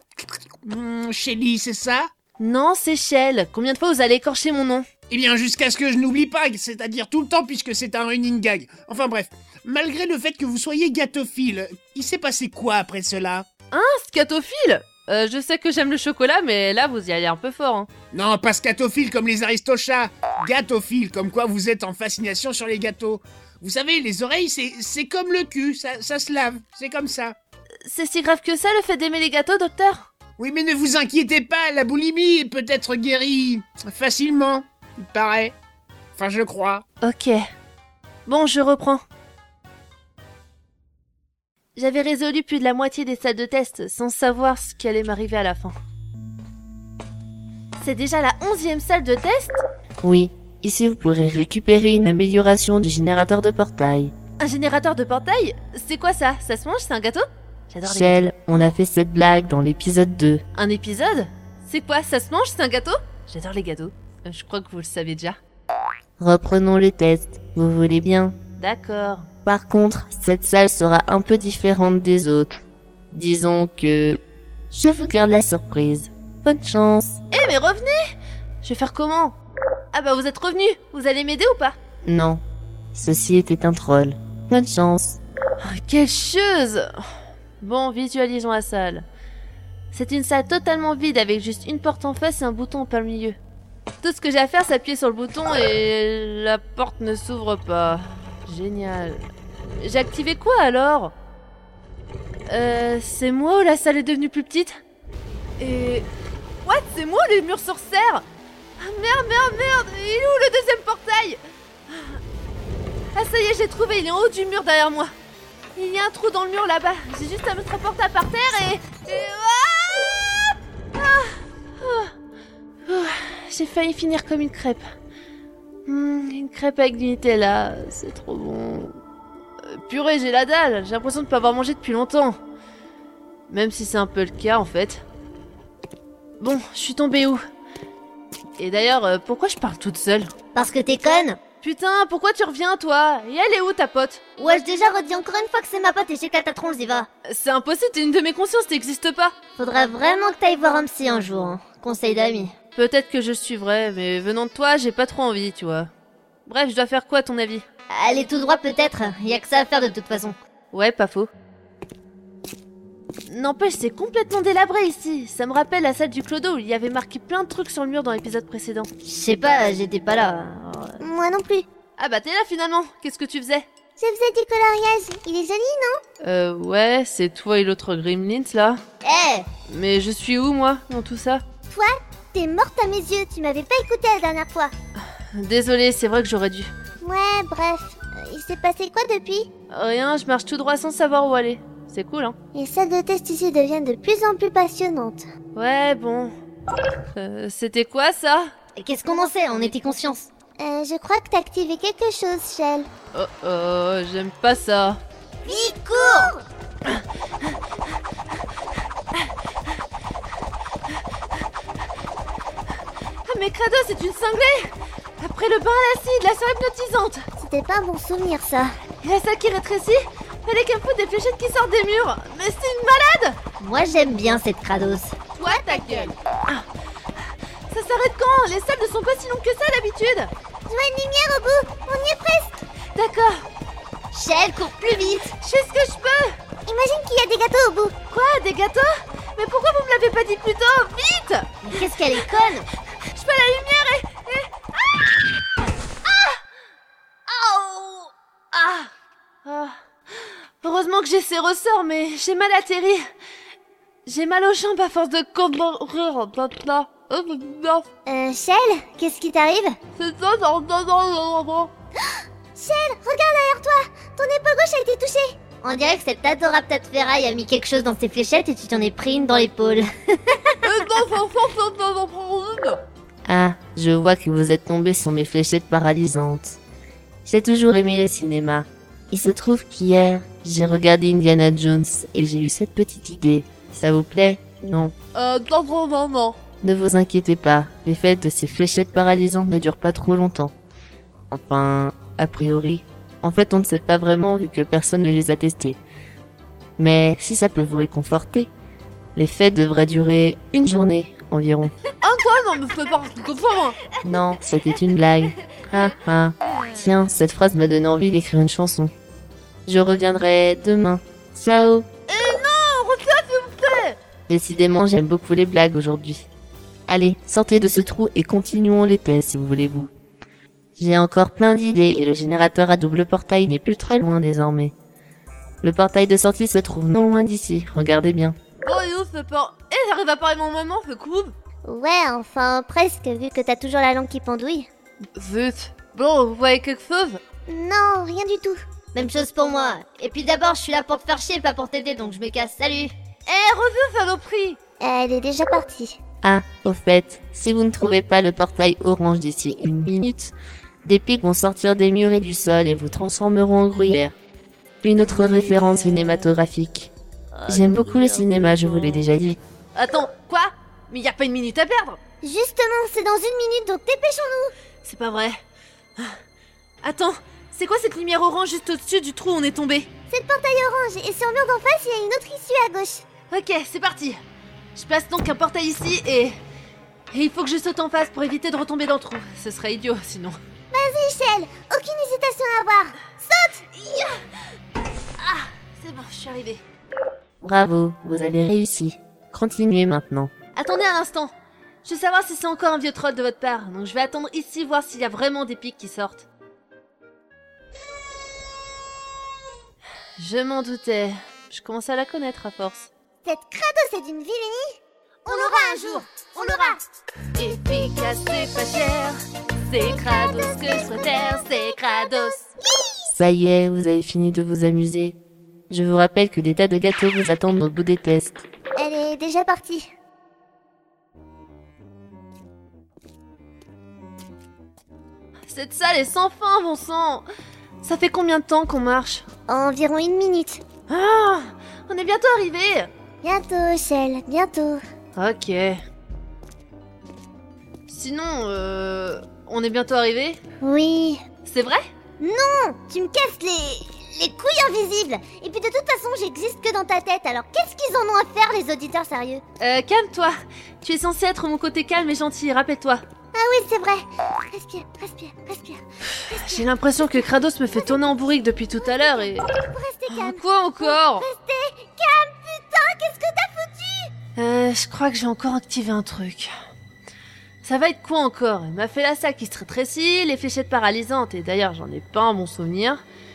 Hmm, Shelly, c'est ça Non, c'est Shell. Combien de fois vous allez écorcher mon nom Eh bien, jusqu'à ce que je n'oublie pas, c'est-à-dire tout le temps, puisque c'est un running gag. Enfin bref, malgré le fait que vous soyez gâteophile, il s'est passé quoi après cela Ah, Scatophile euh, Je sais que j'aime le chocolat, mais là, vous y allez un peu fort. Hein. Non, pas scatophile comme les aristochats, gâtophile, comme quoi vous êtes en fascination sur les gâteaux. Vous savez, les oreilles, c'est c'est comme le cul, ça, ça se lave, c'est comme ça. C'est si grave que ça, le fait d'aimer les gâteaux, docteur Oui, mais ne vous inquiétez pas, la boulimie peut être guérie facilement, il paraît. Enfin, je crois. Ok. Bon, je reprends. J'avais résolu plus de la moitié des salles de test sans savoir ce qui allait m'arriver à la fin. C'est déjà la onzième salle de test Oui, ici vous pourrez récupérer une amélioration du générateur de portail. Un générateur de portail C'est quoi ça Ça se mange C'est un gâteau J'adore les Shell, on a fait cette blague dans l'épisode 2. Un épisode C'est quoi Ça se mange C'est un gâteau J'adore les gâteaux. Euh, Je crois que vous le savez déjà. Reprenons le test, vous voulez bien D'accord. Par contre, cette salle sera un peu différente des autres. Disons que... Je vous garde la surprise. Bonne chance. Eh mais revenez Je vais faire comment Ah bah vous êtes revenu Vous allez m'aider ou pas Non, ceci était un troll. Bonne chance. Oh, Quelle chose Bon, visualisons la salle. C'est une salle totalement vide avec juste une porte en face et un bouton au plein milieu. Tout ce que j'ai à faire, c'est appuyer sur le bouton et la porte ne s'ouvre pas. Génial. J'ai activé quoi alors Euh, c'est moi ou la salle est devenue plus petite Et... What C'est moi ou les murs sur serre Ah, Merde, merde, merde Il est où le deuxième portail Ah ça y est, j'ai trouvé, il est en haut du mur derrière moi. Il y a un trou dans le mur là-bas. J'ai juste à mettre un portail par terre et. et- Ah Ah Ah Ouh, J'ai failli finir comme une crêpe. Hmm, une crêpe avec du Nutella, c'est trop bon. Euh, purée, j'ai la dalle. J'ai l'impression de ne pas avoir mangé depuis longtemps. Même si c'est un peu le cas en fait. Bon, je suis tombée où Et d'ailleurs, euh, pourquoi je parle toute seule Parce que t'es conne Putain, pourquoi tu reviens toi Et elle est où ta pote Ouais, je déjà redis encore une fois que c'est ma pote et chez Catatron, Ziva. Euh, C'est impossible, t'es une de mes consciences, t'existes pas. Faudrait vraiment que t'ailles voir un psy un jour, hein. conseil d'amis. Peut-être que je suis vrai, mais venant de toi, j'ai pas trop envie, tu vois. Bref, je dois faire quoi à ton avis Allez tout droit peut-être, y a que ça à faire de toute façon. Ouais, pas faux. N'empêche, c'est complètement délabré ici. Ça me rappelle la salle du clodo où il y avait marqué plein de trucs sur le mur dans l'épisode précédent. Je sais pas, j'étais pas là. alors, euh. Moi non plus. Ah bah t'es là finalement, qu'est-ce que tu faisais Je faisais du coloriage. Il est joli, non Euh, ouais, c'est toi et l'autre Gremlins là. Eh Mais je suis où moi dans tout ça T'es morte à mes yeux. Tu m'avais pas écouté la dernière fois. Désolé, c'est vrai que j'aurais dû. Ouais, bref. Euh, Il s'est passé quoi depuis Rien, je marche tout droit sans savoir où aller. C'est cool, hein Les salles de test ici deviennent de plus en plus passionnantes. Ouais, bon. Euh, c'était quoi ça Qu'est-ce qu'on en sait On était conscience. Euh, je crois que t'as activé quelque chose, Shell. Oh oh, j'aime pas ça. Vite, cours Ah, mais Crado, c'est une cinglée Après le bain à l'acide, la soirée hypnotisante C'était pas un bon souvenir, ça. Et la salle qui rétrécit Avec un peu des fléchettes qui sortent des murs Mais c'est une Moi j'aime bien cette Kratos. malade Toi, ta gueule Ah. Ça s'arrête quand Les salles ne sont pas si longues que ça d'habitude Je vois une lumière au bout. On y est presque. D'accord, Shell, cours plus vite je fais ce que je peux Imagine qu'il y a des gâteaux au bout. Quoi, des gâteaux Mais pourquoi vous me l'avez pas dit plus tôt Vite Mais qu'est-ce qu'elle est conne Je fais la lumière et... Ah Ah Heureusement que j'ai ces ressorts, mais j'ai mal atterri. J'ai mal aux jambes à force de courir. Euh, Shell, qu'est-ce qui t'arrive C'est ça, non, non, non, non, non. Shell, regarde derrière toi. Ton épaule gauche a été touchée. On dirait que cette adorable tas de ferraille a mis quelque chose dans ses fléchettes et tu t'en es pris une dans l'épaule. Euh, non, non, non, non, non, non, non. Ah, je vois que vous êtes tombé sur mes fléchettes paralysantes. J'ai toujours aimé le cinéma. Il se trouve qu'hier, j'ai regardé Indiana Jones et j'ai eu cette petite idée. Ça vous plaît Non. Euh, non, non, non, non. Ne vous inquiétez pas, l'effet de ces fléchettes paralysantes ne dure pas trop longtemps. Enfin, a priori. En fait, on ne sait pas vraiment vu que personne ne les a testées. Mais si ça peut vous réconforter, les fêtes devraient durer une journée environ. Ah quoi Non, mais faut pas me confondre. Non, c'était une blague. Ah ah. Tiens, cette phrase m'a donné envie d'écrire une chanson. Je reviendrai demain. Ciao. Décidément, j'aime beaucoup les blagues aujourd'hui. Allez, sortez de ce trou et continuons les tests si vous voulez vous. J'ai encore plein d'idées et le générateur à double portail n'est plus très loin désormais. Le portail de sortie se trouve non loin d'ici, regardez bien. Oh, et ouf, pas. Eh, j'arrive à parler mon maman, feu coupe. Ouais, enfin, presque, vu que t'as toujours la langue qui pendouille. Zut. Bon, vous voyez quelque chose Non, rien du tout. Même chose pour moi. Et puis d'abord, je suis là pour te faire chier, pas pour t'aider, donc je me casse. Salut Eh, reviens, saloperie. Elle est déjà partie. Ah, au fait, si vous ne trouvez pas le portail orange d'ici une minute, des pics vont sortir des murs et du sol et vous transformeront en gruyère. Une autre référence cinématographique. J'aime beaucoup le cinéma, je vous l'ai déjà dit. Attends, quoi Mais y a pas une minute à perdre. Justement, c'est dans une minute, donc dépêchons-nous. C'est pas vrai. Ah. Attends, c'est quoi cette lumière orange juste au-dessus du trou où on est tombé C'est le portail orange, et sur le mur d'en face, il y a une autre issue à gauche. Ok, c'est parti. Je place donc un portail ici et... Et il faut que je saute en face pour éviter de retomber dans le trou. Ce serait idiot sinon. Michel, aucune hésitation à avoir. C'est bon, je suis arrivée. Bravo, vous avez réussi. Continuez maintenant. Attendez un instant. Je veux savoir si c'est encore un vieux troll de votre part, donc je vais attendre ici voir s'il y a vraiment des pics qui sortent. Je m'en doutais. Je commence à la connaître à force. Cette crado, c'est d'une vilénie. On l'aura un jour, on l'aura. Efficace, c'est pas cher. C'est Kratos que je préfère, c'est Kratos. Ça y est, vous avez fini de vous amuser. Je vous rappelle que des tas de gâteaux vous attendent au bout des tests. Elle est déjà partie. Cette salle est sans fin, bon sang. Ça fait combien de temps qu'on marche Environ une minute. Ah, on est bientôt arrivé. Bientôt, Shell, bientôt. Ok. Sinon, euh, on est bientôt arrivé. Oui. C'est vrai Tu me casses les... les couilles invisibles Et puis de toute façon, j'existe que dans ta tête, alors qu'est-ce qu'ils en ont à faire, les auditeurs sérieux Euh, calme-toi. Tu es censé être mon côté calme et gentil, rappelle-toi. Oui, c'est vrai Respire, respire, respire. J'ai l'impression que Kratos me fait tourner en bourrique depuis tout à l'heure et... Restez Ah, calme. Quoi encore Putain, qu'est-ce que t'as Euh, je crois que j'ai encore activé un truc. Ça va être quoi encore Il m'a fait la salle qui se rétrécit, les fléchettes paralysantes, et d'ailleurs j'en ai pas un bon souvenir.